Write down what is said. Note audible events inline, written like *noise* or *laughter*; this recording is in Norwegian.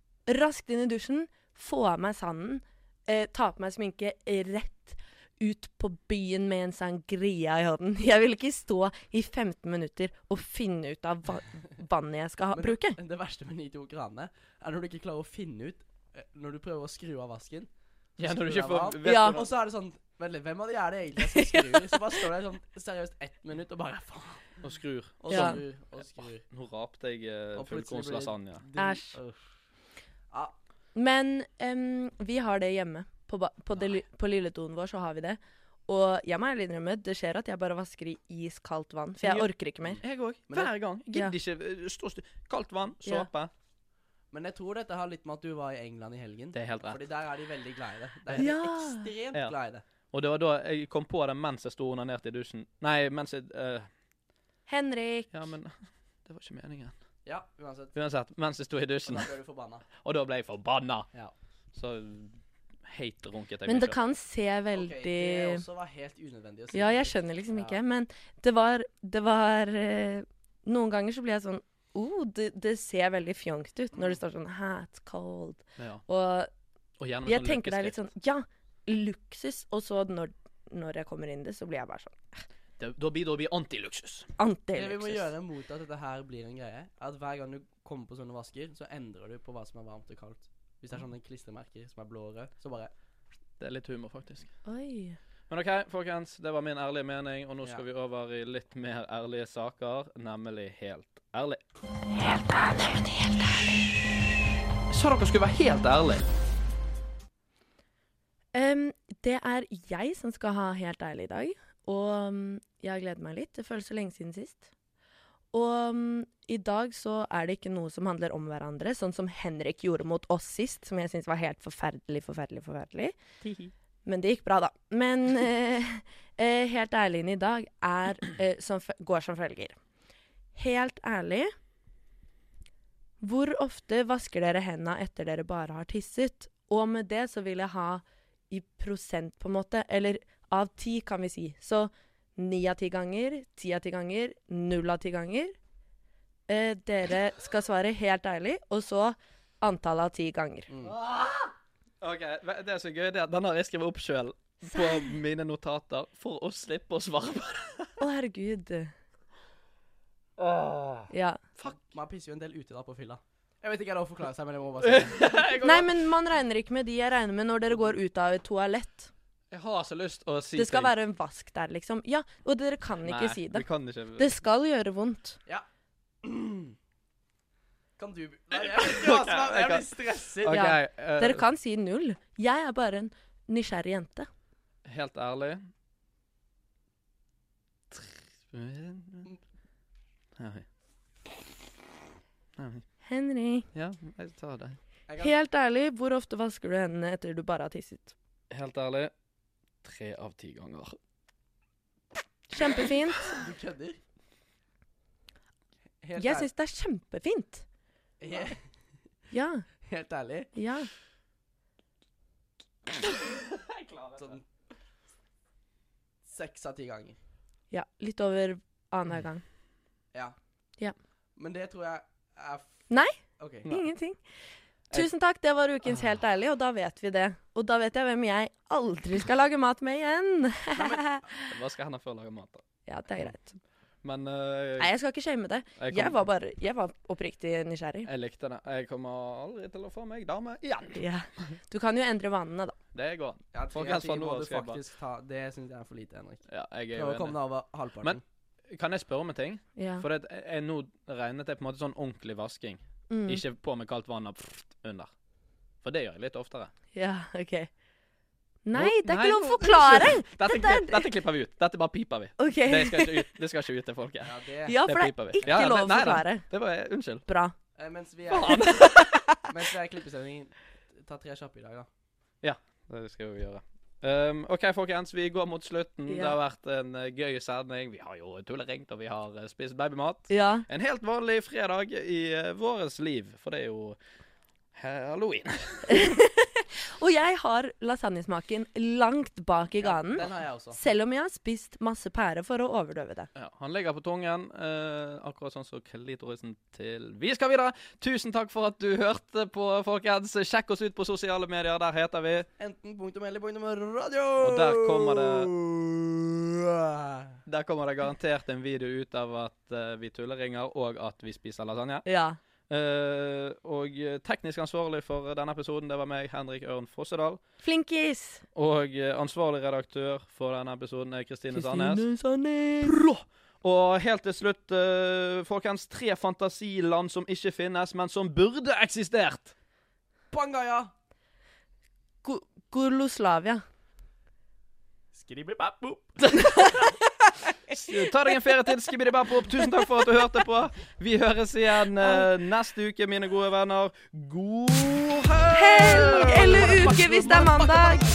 raskt inn i dusjen, få av meg sanden, eh, ta på meg sminke rett ut på byen med en sangria i hånden. *laughs* Jeg vil ikke stå i 15 minutter og finne ut av hva vannet jeg skal ha, Men bruke. Det verste med 92 kranene er når du ikke klarer å finne ut eh, Når du prøver å skru av vasken. så Ja, når du skrur ikke du av får vet Ja. hvordan- Og så er det sånn Vent litt, hvem av de er det egentlig *laughs* jeg skal skru i? Så bare står du der sånn seriøst ett minutt og bare faen. Og skrur. Og Ja. skrur og skrur. Nå rapte jeg eh, Og plutselig blir det- fullkornslasagne. Æsj. Uff. Ja, Men em, vi har det hjemme. På, ba- på, det, li- på lilledoen vår så har vi det. Og jeg må ærlig innrømme, det skjer at jeg bare vasker i iskaldt vann. For jeg Ja. orker Mm. ikke mer. Jeg òg. Men det- Hver gang. Jeg Ja. Gidder ikke. eh, Stå st Kaldt vann, Ja. såpe. men jeg tror dette har litt med at du var i England i helgen. Det er helt rett. Fordi der er de veldig glad i det. Der er de Ja. ekstremt Ja. glad i det. Og det var da jeg kom på det mens jeg sto onanert i dusjen. Nei, mens jeg eh, Henrik! Ja, men *laughs* Det var ikke meningen. Ja, uansett. Uansett, mens jeg sto i Og dusjen. da ble du forbanna. Og da ble jeg forbanna. Ja. Så hate runket jeg Men meg det selv. kan se Ok, veldig det også var helt unødvendig å si. Ja, jeg skjønner liksom Ja. ikke. Men det var, det var eh, Noen ganger så blir jeg sånn Oh, det, det ser veldig fjongt ut når det står sånn Hat cold. Ja. Og Og gjerne med jeg sånn tenker det er litt lykkeskrift. sånn Ja, luksus. Og så når, når jeg kommer inn i det, så blir jeg bare sånn Det- Da blir da blir antiluksus. Det vi må Antiluksus. gjøre mot at dette her blir en greie, er at hver gang du kommer på sånne vasker, så endrer du på hva som er varmt og kaldt. Hvis det er sånne klistremerker som er blå og rød, så bare Det er litt humor, faktisk. Oi. Men OK, folkens. Det var min ærlige mening, og nå skal vi Ja. over i litt mer ærlige saker, nemlig helt ærlig. Helt ærlig, helt ærlig. Jeg sa dere skulle være helt ærlig. Em, det er jeg som skal ha helt ærlig i dag, og mm, jeg gleder meg litt. Det føles så lenge siden sist. Og mm, i dag så er det ikke noe som handler om hverandre, sånn som Henrik gjorde mot oss sist, som jeg syns var helt forferdelig, forferdelig, forferdelig. Men det gikk bra, da. Men *laughs* eh, eh, helt ærlig i dag er, eh, som, fø- går som følger. Helt ærlig Hvor ofte vasker dere hendene etter dere bare har tisset? Og med det så vil jeg ha i prosent, på en måte. Eller av ti, kan vi si. Så ni av ti ganger, ti av ti ganger, null av ti ganger. Eh, dere skal svare helt ærlig, og så antallet av ti ganger. OK, ve- det som er gøy, det er at den har jeg skrevet opp sjøl på mine notater for å slippe å svare på det. Å, herregud. Ja. Man pisser jo en del ute da på fylla. Jeg vet ikke hva det er å forklare seg, men *laughs* jeg må bare si det. Nei, men man regner ikke med de jeg regner med når dere går ut av et toalett. Jeg har så lyst å si Det skal ting. være en vask der, liksom. Ja, og dere kan ikke Nei, si det. Vi kan ikke. Det skal gjøre vondt. Kan du Nei, jeg vet ikke hva som er Jeg blir stresset. OK. Ja. eh, Dere kan si null. Jeg er bare en nysgjerrig jente. Helt ærlig Nei. Nei. Henrik, Ja, jeg tar det. Jeg kan, helt ærlig, hvor ofte vasker du hendene etter du bare har tisset? Helt ærlig tre av ti ganger. Kjempefint. du kødder? Helt, Jeg syns det er kjempefint. ærlig, he, Ja, helt ærlig ja. sånn seks av ti ganger. ja. Litt over annenhver gang. Ja. Ja. Men det tror jeg er f Nei. OK. Nei. Ingenting. Tusen takk, det var ukens Helt Ah. ærlig, og da vet vi det. Og da vet jeg hvem jeg aldri skal lage mat med igjen. Jeg vasker hendene før jeg lager mat. da. Ja, det er greit. Men eh, Nei, jeg skal ikke shame det. jeg, Jeg kom, var bare Jeg var oppriktig nysgjerrig. jeg likte det. Jeg kommer aldri til å få meg dame igjen. Ja. Du kan jo endre vanene, da. Det går an. Ja, tre Folkens, av ti fra nå må av du skal jeg bare- faktisk ta. Det syns jeg er for lite, Henrik. Ja, jeg er Prøv å jo komme enig. deg over halvparten. Men- Kan jeg spørre om en ting? Ja. For det, jeg, jeg, nå regnet jeg på en måte sånn ordentlig vasking. Mm. Ikke på med kaldt vann og pff, under. For det gjør jeg litt oftere. Ja, OK. Nei, det er Nei, ikke lov å nå- *laughs* forklare! Dette, Dette er- dette klipper vi ut. Dette bare piper vi. OK. Det skal ikke ut, det skal ikke ut til folket. ja, det, Ja, det for det piper er vi. Ja, ja, ikke lov å nei, nei. forklare. Det var Unnskyld. Bra. eh, mens vi er Faen! *laughs* Mens vi er i klippesendingen, ta tre kjappe i dag, da. Det skal vi gjøre. Um, OK, folkens. Vi går mot slutten. Det Ja. har vært en eh, gøy sending. Vi har jo tulleringt, og vi har eh, spist babymat. Ja. En helt vanlig fredag i eh, våres liv, for det er jo he- halloween. Og jeg har lasagnesmaken langt bak i ganen. Den har jeg også. Selv om jeg har spist masse pære for å overdøve det. Ja, han ligger på tungen, eh, akkurat sånn som klitorisen til Vi skal videre! Tusen takk for at du hørte på, folkens. Sjekk oss ut på sosiale medier. Der heter vi Enten punktum eller punktum radio. Og der kommer det Der kommer det garantert en video ut av at eh, vi tulleringer, og at vi spiser lasagne. Ja. Eh, og eh, teknisk ansvarlig for denne episoden, det var meg, Henrik Ørn Fossedal. Flinkis! Og eh, ansvarlig redaktør for denne episoden er Kristine Sandnes. Sandnes. Og helt til slutt, eh, folkens, tre fantasiland som ikke finnes, men som burde eksistert. Pangaya. Ko- Goroslavia. Skribbelbapp-bopp. S- Ta deg en ferie til, skibidi-bapp-opp. Tusen takk for at du hørte på. Vi høres igjen eh, neste uke, mine gode venner. God helg! Helg eller uke hvis det er mandag.